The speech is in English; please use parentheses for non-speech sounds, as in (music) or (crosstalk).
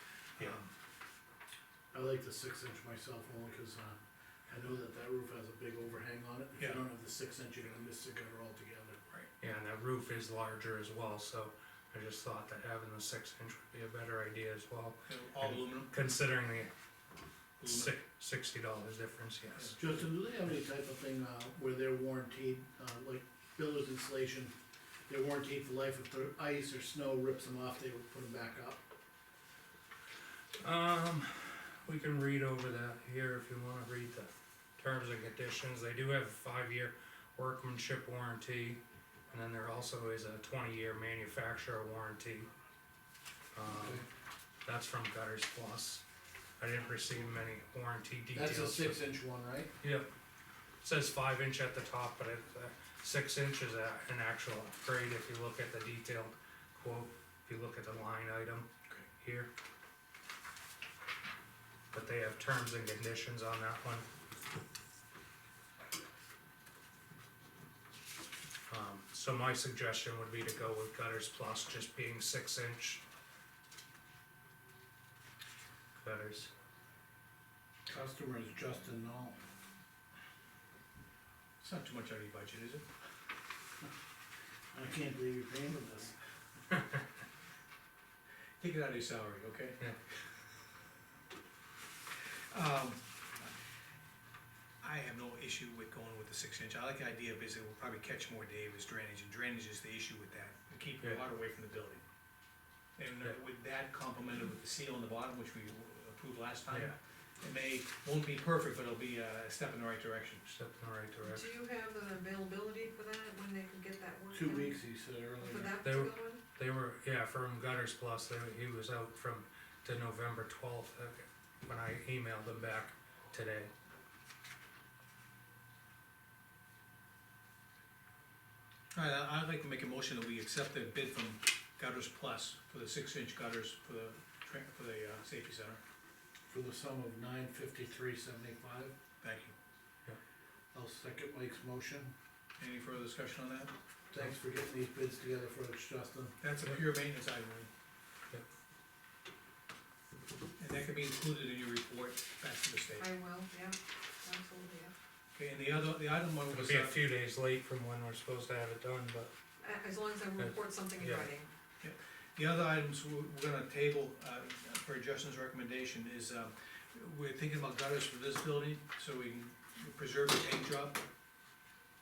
Yeah. Um, I like the six inch myself only, cause, uh, I know that that roof has a big overhang on it. If Yeah. you don't have the six inch, you're gonna miss the gutter altogether. Yeah, and that roof is larger as well, so I just thought that having the six inch would be a better idea as well, All aluminum, considering the aluminum. six, sixty dollars difference, yes. Justin, do they have any type of thing, uh, where they're warranted, uh, like builder's insulation, they're warranted for life, if the ice or snow rips them off, they will put them back up? Um, we can read over that here if you wanna read the terms and conditions, they do have a five-year workmanship warranty. And then there also is a twenty-year manufacturer warranty. Um, that's from Gutters Plus, I didn't receive many warranty details. That's a six inch one, right? Yep, says five inch at the top, but it's, uh, six inch is a, an actual upgrade if you look at the detailed quote, if you look at the line item Okay. here. But they have terms and conditions on that one. Um, so my suggestion would be to go with gutters plus just being six inch. Gutters. Customer is Justin Knoll. It's not too much out of your budget, is it? I can't believe you're paying for this. Take it out of your salary, okay? Yeah. (laughs) Um, I have no issue with going with the six inch, I like the idea of basically we'll probably catch more Davis drainage, and drainage is the issue with that, to keep Yeah. water away from the building. And uh, Yeah. with that complemented with the seal on the bottom, which we approved last time, Yeah. it may, won't be perfect, but it'll be a step in the right direction. Step in the right do direction. you have an availability for that, when they could get that work? Two done? weeks, he said For earlier. that They were- particular one? They were, yeah, from Gutters Plus, they, were- he was out from, to November twelfth, uh, when I emailed him back today. All right, I- I'd like to make a motion that we accept the bid from Gutters Plus for the six inch gutters for the, tra- for the, uh, safety center, For the sum of nine fifty-three seventy-five, thank you. I'll second Mike's motion. Any further discussion on that? Thanks for getting these bids together for us, Justin. That's a Yep. pure maintenance item, Lee. Yep. And that can be included in your report back to the state. I will, yeah, absolutely, yeah. Okay, and the other, the item one It'll was, be a uh, few days late from when we're supposed to have it done, but A- As long as I report something in Yeah. writing. the other items we're, we're gonna table, uh, for Justin's recommendation is, um, we're thinking about gutters for this building, so we can preserve the paint job.